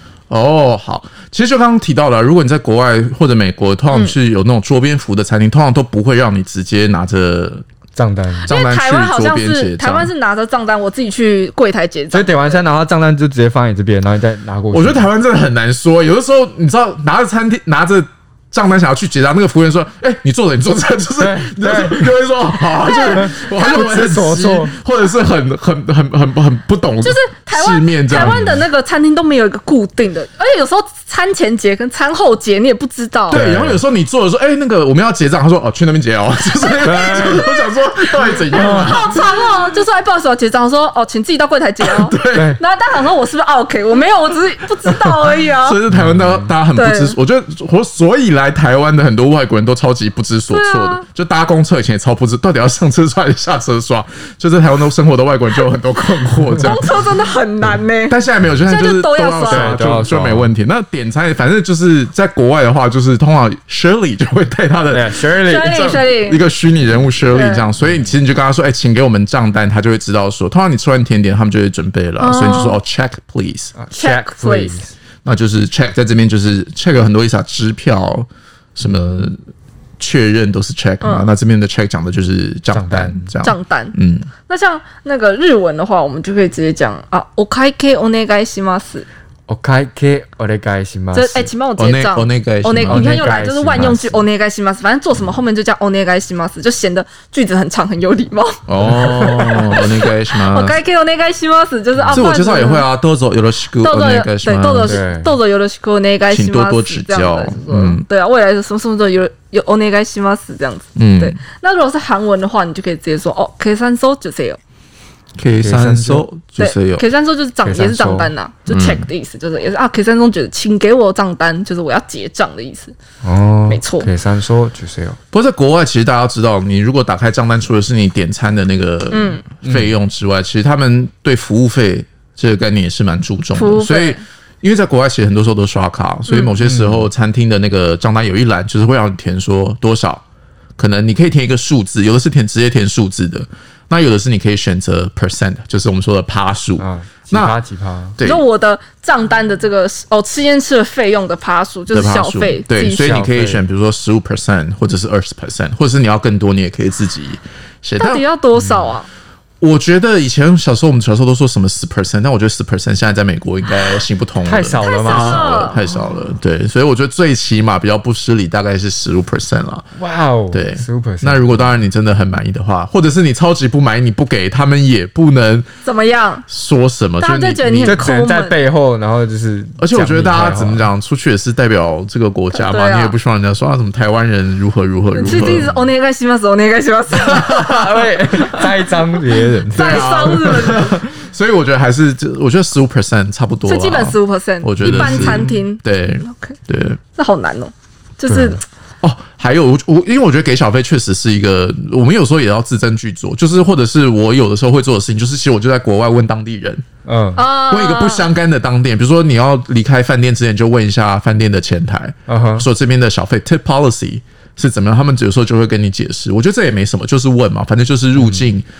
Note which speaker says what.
Speaker 1: 哦，好，其实就刚刚提到了，如果你在国外或者美国，通常是有那种桌边服的餐厅，通常都不会让你直接拿着
Speaker 2: 账单。
Speaker 3: 因
Speaker 1: 账
Speaker 3: 为
Speaker 1: 单
Speaker 3: 台湾好
Speaker 1: 嗯去桌
Speaker 3: 像
Speaker 1: 边
Speaker 3: 是
Speaker 1: 结
Speaker 3: 台湾
Speaker 1: 账。
Speaker 3: 是拿着账单，我自己去柜台结
Speaker 2: 所
Speaker 3: 账
Speaker 2: 以。点完餐，然后账单就直接放你这边，然后你再拿过去。
Speaker 1: 我觉得台湾真的很难说，有的时候你知道拿着餐厅拿着。账单想要去结账，那个服务员说：“哎、你坐着，你坐着。”就是， 就是各位说：“好、啊，就我好像
Speaker 2: 不知所措，
Speaker 1: 或者是很很很很很不懂，就
Speaker 3: 就是台
Speaker 1: 世面
Speaker 3: 湾
Speaker 1: 这样。
Speaker 3: 台湾的那个餐厅都没有一个固定的，而且有时候餐前结跟餐后结你也不知道。
Speaker 1: 对，然后有时候你坐着说：‘哎、那个我们要结账。’他说：‘哦，去那边结哦。’就是，就是我想说到底怎样、啊？
Speaker 3: 好长哦，就说哎，不好意思，我结账。我说哦，请自己到柜台结哦。
Speaker 1: 对，
Speaker 3: 然后大家想说我是不是 OK？我没有，我只是不知道而已 啊。
Speaker 1: 所以在台湾，大家大家很不知
Speaker 3: 对
Speaker 1: 所，我觉得我所以来台湾的很多外国人都超级不知所措
Speaker 3: 对
Speaker 1: 的
Speaker 3: 啊，
Speaker 1: 就搭公车以前也超不知，到底要上车刷还是下车刷？就在台湾都生活的外国人就有很多困 惑这样
Speaker 3: 公。车真的很难呢、
Speaker 1: 但现在没有，现在就是
Speaker 3: 现在就都要
Speaker 1: 要
Speaker 3: 刷
Speaker 1: 刷，
Speaker 2: 对都要
Speaker 1: 就就
Speaker 2: 刷
Speaker 1: 没问题。那点餐，反正就是在国外的话，就是通常 Shirley 就会带他
Speaker 2: 对
Speaker 1: 的
Speaker 2: ，Shirley，
Speaker 3: Shirley
Speaker 1: 一个虚拟人物 Shirley 这样，所以你其实你就跟他说，哎，请给我们账单，他就会知道说，通常你吃完甜点，他们就会准备了，所以你就说哦 check please，
Speaker 3: Check, please
Speaker 1: 那就是 check 在这边就是 check 有很多意思啊，支票什么确认都是 check 嘛。那这边的 check 讲的就是账单
Speaker 2: 账，
Speaker 1: 这样。
Speaker 3: 嗯账单。
Speaker 1: 嗯，
Speaker 3: 那像那个日文的话，我们就可以直接讲啊，我开 K お願いします。
Speaker 1: 啊
Speaker 2: 我开 K，我的该行吗？
Speaker 3: 这哎，请帮我结账。
Speaker 1: お願いします
Speaker 3: お願い你看又来
Speaker 2: お願いします
Speaker 3: 就是万用句お願いします，反正做什么后面就叫お願いします，就显得句子很长，很有礼貌。
Speaker 1: 哦，那个什
Speaker 3: 我
Speaker 1: 么，
Speaker 3: 开 K お願いします就是啊，
Speaker 1: 自我介绍也会
Speaker 3: 不然
Speaker 1: 啊，豆总有ろしく
Speaker 3: 豆
Speaker 1: お
Speaker 3: 豆有
Speaker 1: 願いし
Speaker 3: 对豆豆
Speaker 1: ます。
Speaker 3: 是
Speaker 2: 对
Speaker 3: 豆豆有ろしくお願いします，
Speaker 1: 请多多指教
Speaker 3: 这样子
Speaker 1: 嗯，
Speaker 3: 对啊，未来什么什么都有有お願いします这样子。
Speaker 1: 嗯
Speaker 3: 对。那如果是韩文的话，你就可以直接说哦計算書就这よ。
Speaker 1: K 三收就
Speaker 3: 对
Speaker 1: 是有，
Speaker 3: K 三说就是账
Speaker 2: 可以
Speaker 3: 也
Speaker 2: 上
Speaker 3: 是账单呐、就 check 的意思，就是也是啊。K 三中觉得请给我账单，就是我要结账的意思。
Speaker 2: 哦，
Speaker 3: 没错
Speaker 2: 可以三说就是有。
Speaker 1: 不过在国外，其实大家知道，你如果打开账单，除了是你点餐的那个
Speaker 3: 嗯
Speaker 1: 费用之外，其实他们对服务费这个概念也是蛮注重
Speaker 3: 服务费
Speaker 1: 的。所以，因为在国外其实很多时候都刷卡，所以某些时候餐厅的那个账单有一栏就是会让你填说多少，可能你可以填一个数字，有的是填直接填数字的，那有的是你可以选择 percent，就是我们说的趴数。
Speaker 2: 啊，几
Speaker 1: 那
Speaker 2: 趴几趴？
Speaker 1: 对
Speaker 3: 就我的账单的这个哦，吃烟吃的费用的趴数就是
Speaker 1: 的趴
Speaker 3: 小
Speaker 1: 数
Speaker 3: 费，自
Speaker 1: 对，
Speaker 3: 己
Speaker 1: 所以
Speaker 3: 选
Speaker 1: 你可以
Speaker 2: 小费
Speaker 1: 选，比如说十五 percent，或者是二十 percent，或者是你要更多，你也可以自己写。
Speaker 3: 到
Speaker 1: 但
Speaker 3: 底要多少啊？
Speaker 1: 我觉得以前小时候我们小时候都说什么十 percent，但我觉得十 percent 现在在美国应该行不通了，
Speaker 2: 太少了
Speaker 3: 太少
Speaker 2: 吗？
Speaker 3: 了
Speaker 1: 了，太少了。对，所以我觉得最起码比较不失礼大概是十五 percent 了。
Speaker 2: 哇哦，
Speaker 1: 对
Speaker 2: ，super。
Speaker 1: 那如果当然你真的很满意的话，或者是你超级不满意，你不给他们也不能
Speaker 3: 怎么样？
Speaker 1: 说什么。
Speaker 3: 大家
Speaker 1: 就
Speaker 3: 就觉得你
Speaker 1: 你
Speaker 3: 很
Speaker 2: 就只能在背后，然后就是，
Speaker 1: 而且我觉得大家怎么
Speaker 2: 讲
Speaker 1: 讲，出去也是代表这个国家
Speaker 3: 对
Speaker 1: 嘛，
Speaker 3: 啊
Speaker 1: 你也不希望人家说啊，怎么台湾人如何如何如
Speaker 3: 吃 一直
Speaker 1: 何。
Speaker 3: お願いします，お願いします，
Speaker 2: 话？会 栽赃别人，
Speaker 3: 在商日本，
Speaker 1: 所以我觉得还是，我觉得十五 percent 差不多
Speaker 3: 所
Speaker 1: 啦。
Speaker 3: 以基本十五 percent，
Speaker 1: 我觉
Speaker 3: 一
Speaker 1: 得
Speaker 3: 般
Speaker 1: 是
Speaker 3: 餐厅
Speaker 1: 对
Speaker 3: OK，
Speaker 1: 对。
Speaker 3: 这好难哦，就是
Speaker 1: 哦，还有我我，因为我觉得给小费确实是一个，我们有时候也要字斟句酌，就是或者是我有的时候会做的事情，就是其实我就在国外问当地人，
Speaker 2: 嗯，
Speaker 1: 哦
Speaker 3: 啊，
Speaker 1: 问一个不相干的当店，比如说你要离开饭店之前就问一下饭店的前台，
Speaker 2: 嗯哼
Speaker 1: 说这边的小费 tip policy 是怎么样，他们有时候就会跟你解释。我觉得这也没什么，就是问嘛，反正就是入
Speaker 2: 嗯
Speaker 1: 境